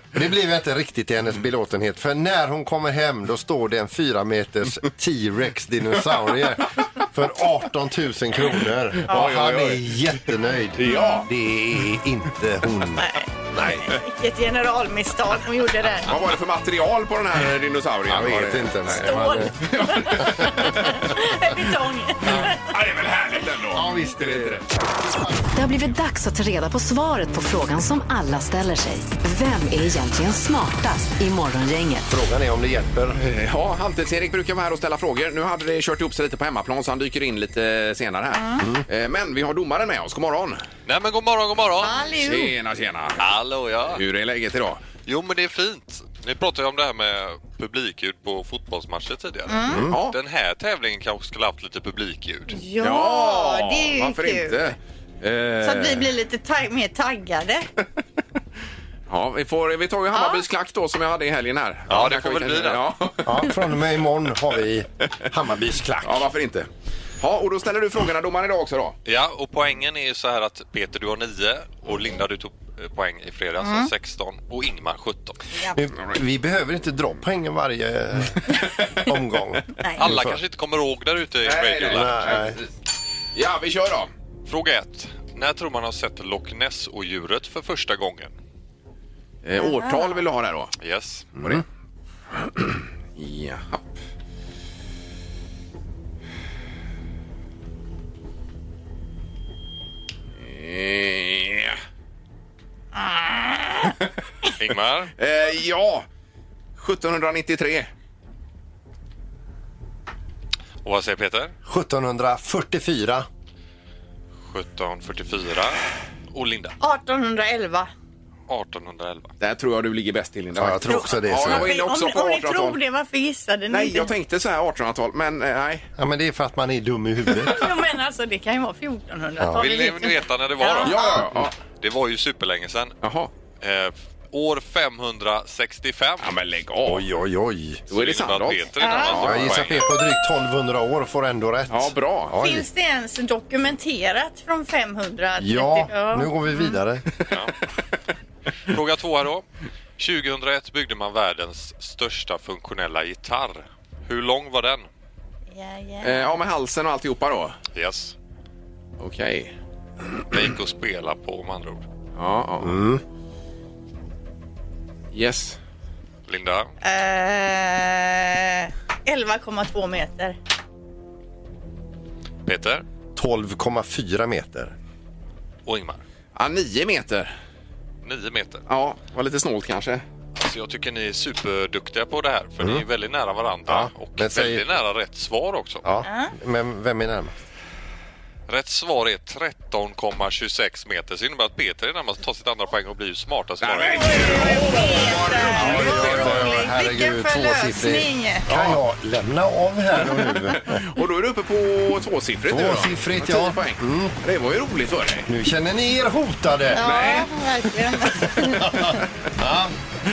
Och Det blev inte riktigt till hennes belåtenhet för när hon kommer hem då står det en fyra meters T-rex dinosaurie för 18 000 kronor. Och Oj, oj, han är oj. jättenöjd. Ja. Det är inte hon. Nej. Vilket generalmisstag de gjorde där. Vad var det för material på den här dinosaurien? Jag Var vet det- inte. Nej. Stål. Men, eh, Betong. Ja, det är väl härligt ändå? Ja, visst är det det. Det har blivit dags att ta reda på svaret på frågan som alla ställer sig. Vem är egentligen smartast i Morgongänget? Frågan är om det hjälper. Eh, Ja, Halvtids-Erik brukar vara här och ställa frågor. Nu hade det kört ihop sig lite på hemmaplan så han dyker in lite senare här. Eh, Men vi har domaren med oss. God morgon! Nej men god morgon, god morgon! Allihop. Tjena, tjena! Hallå ja! Hur är läget idag? Jo men det är fint. Ni pratade ju om det här med publikljud på fotbollsmatcher tidigare. Ja. Den här tävlingen kanske skulle haft lite publikljud. Ja, det är ju varför kul. inte? Eh, Så att vi blir lite tag- mer taggade. Ja, vi, får, vi tar ju Hammarbys klack då som jag hade i helgen här. Ja, det Kanske får vi väl kan- bli det. Ja. Ja, från och med imorgon har vi Hammarbys klack. ja, varför inte? Ja, och då ställer du frågorna domaren idag också då? Ja, och poängen är ju så här att Peter du har 9 och Linda du tog eh, poäng i fredags, så 16 och Ingmar 17. Nu, vi behöver inte dra poängen varje eh, omgång. Alla kanske inte kommer ihåg där ute i nej, Radioland. nej. Ja, vi kör då. Fråga 1. När tror man har sett Loch Ness och djuret för första gången? Eh, årtal vill du ha där då? Yes. Var det? Jaha. Eh, Ingmar? Eh, ja, 1793. Och vad säger Peter? 1744. 1744. Och Linda? 1811. 1811. Där tror jag du ligger bäst till Linda. Ja, jag tror också det. Ja, så. jag var inne också om, på om ni tror 1800-tal. det, varför gissade ni Nej, inte? jag tänkte så här 1800-tal, men eh, nej. Ja, men det är för att man är dum i huvudet. Jag menar alltså, det kan ju vara 1400-tal. Vill ni veta när det var Ja, då? ja, ja. Det var ju superlänge sedan. Jaha. Eh, år 565. Ja, men lägg av. Oj, oj, oj. Då är det Sandholt. Peter innan han Ja, tog jag gissar poängen. P på drygt 1200 år får ändå rätt. Ja, bra. Oj. Finns det ens dokumenterat från 500? Ja, nu går vi Mm. vidare. Fråga två här då. 2001 byggde man världens största funktionella gitarr. Hur lång var den? Ja, ja. Eh, Ja, med halsen och alltihopa då. Yes. Okej. Det gick att spela på med andra ord. Ja, ja. Mm. Yes. Linda, Eh, 11,2 meter. Peter 12,4 meter. och Ingmar. Ja, nio meter. 9 meter. Ja, var lite snålt kanske. Alltså jag tycker ni är superduktiga på det här för ni är väldigt nära varandra Mm. Ja, och men väldigt säg- nära rätt svar också. Ja, men vem är närmast? Rätt svar är 13,26 meter så det innebär att Peter är närmast att ta sitt andra poäng och blir ju smartast. i morgon. eh, Herregud, Vilken tvåsiffrig. förlösning! Kan jag lämna av här och nu? Och då är du uppe på tvåsiffrigt. nu då. Tvåsiffrigt, Tio ja. Mm. poäng. Det var ju roligt för dig. Nu känner ni er hotade. Ja, verkligen.